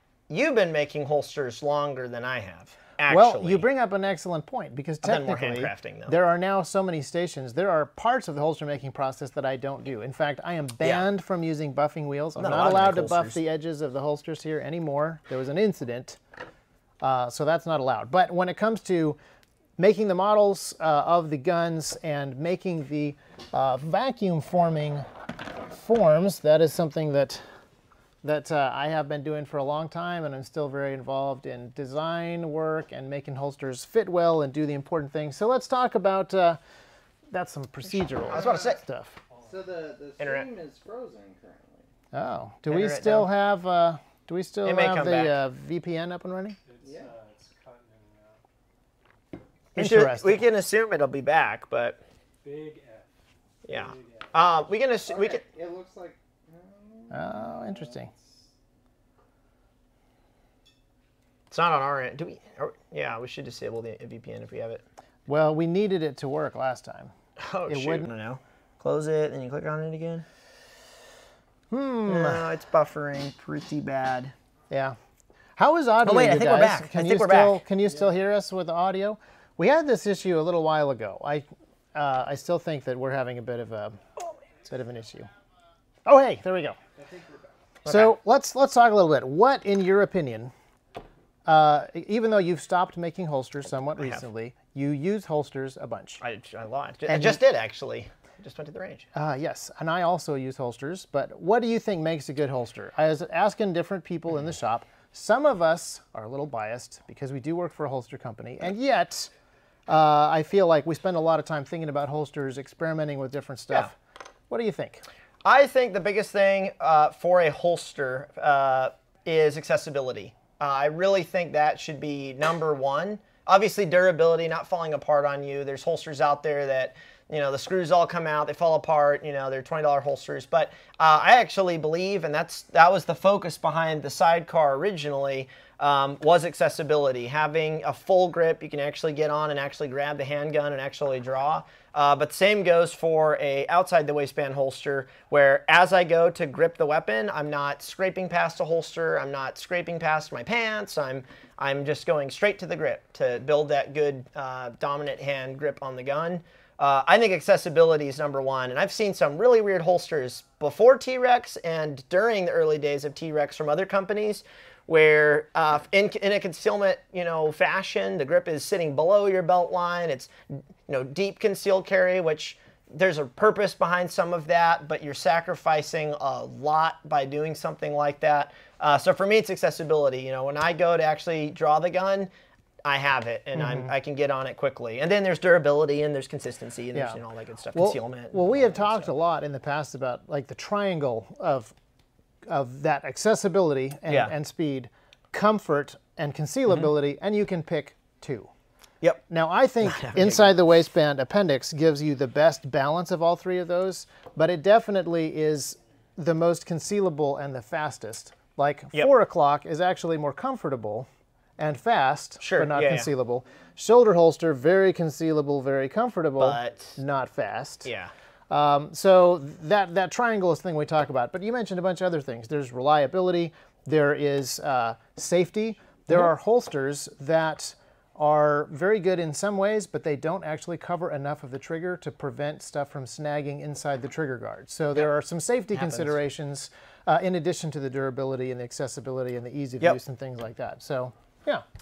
You've been making holsters longer than I have. Actually. Well, you bring up an excellent point because technically there are now so many stations. There are parts of the holster making process that I don't do. In fact, I am banned from using buffing wheels. I'm Not not, allowed to buff the edges of the holsters here anymore. There was an incident, uh, so that's not allowed. But when it comes to making the models uh, of the guns and making the uh, vacuum forming forms. That is something that that uh, I have been doing for a long time, and I'm still very involved in design work and making holsters fit well and do the important things. So let's talk about uh, that's some procedural I was about to say. stuff. So the, the Internet. stream is frozen currently. Oh, do we still down. have uh, do we still have the uh, VPN up and running? It's, Yeah. uh, it's cutting in and out. We, Interesting. we can assume it'll be back, but Big F. yeah. Big F. Uh, we can assume we Okay, can. It looks like. Oh, interesting. It's not on our end. Do we? Or, yeah, we should disable the VPN if we have it. Well, we needed it to work last time. Oh It shoot! wouldn't- I don't know. Close it, then you click on it again. Hmm. No, it's buffering pretty bad. Yeah. How is audio? Oh, wait, I you think we're back. Can I you think we're still back. can you still hear us with the audio? We had this issue a little while ago. I uh, I still think that we're having a bit of a bit of an issue. Oh hey, there we go. So let's let's talk a little bit. What, in your opinion, uh, even though you've stopped making holsters somewhat have. recently, you use holsters a bunch. I, I lied. I just did actually. I just went to the range. Uh, yes, and I also use holsters. But what do you think makes a good holster? I was asking different people in the shop. Some of us are a little biased because we do work for a holster company, and yet uh, I feel like we spend a lot of time thinking about holsters, experimenting with different stuff. Yeah. What do you think? I think the biggest thing uh, for a holster uh, is accessibility. Uh, I really think that should be number one. Obviously, durability, not falling apart on you. There's holsters out there that, you know, the screws all come out, they fall apart. You know, they're twenty dollar holsters. But uh, I actually believe, and that's that was the focus behind the sidecar originally. Um, was accessibility, having a full grip you can actually get on and actually grab the handgun and actually draw. Uh, but same goes for a outside the waistband holster, where as I go to grip the weapon, I'm not scraping past a holster, I'm not scraping past my pants, I'm I'm just going straight to the grip to build that good uh, dominant hand grip on the gun. Uh, I think accessibility is number one, and I've seen some really weird holsters before T-Rex and during the early days of T-Rex from other companies, where uh, in, in a concealment, you know, fashion, the grip is sitting below your belt line. It's, you know, deep concealed carry, which there's a purpose behind some of that, but you're sacrificing a lot by doing something like that. Uh, so for me, it's accessibility. You know, when I go to actually draw the gun, I have it and I'm, I can get on it quickly. And then there's durability and there's consistency and there's you know, all that good stuff, Well, concealment. well, we have talked a lot in the past about like the triangle of of that accessibility and, Yeah. Mm-hmm. and speed, comfort and concealability, and you can pick two. Yep. Now, I think inside the waistband appendix gives you the best balance of all three of those, but it definitely is the most concealable and the fastest. Like Yep. four o'clock is actually more comfortable and fast, Sure, but not yeah, yeah. concealable. Shoulder holster, very concealable, very comfortable, But- not fast. Yeah. Um, so that that triangle is the thing we talk about. But you mentioned a bunch of other things. There's reliability. There is uh, safety. There Mm-hmm. are holsters that are very good in some ways, but they don't actually cover enough of the trigger to prevent stuff from snagging inside the trigger guard. So there are some safety considerations uh, in addition to the durability and the accessibility and the ease of Yep. use and things like that. So yeah,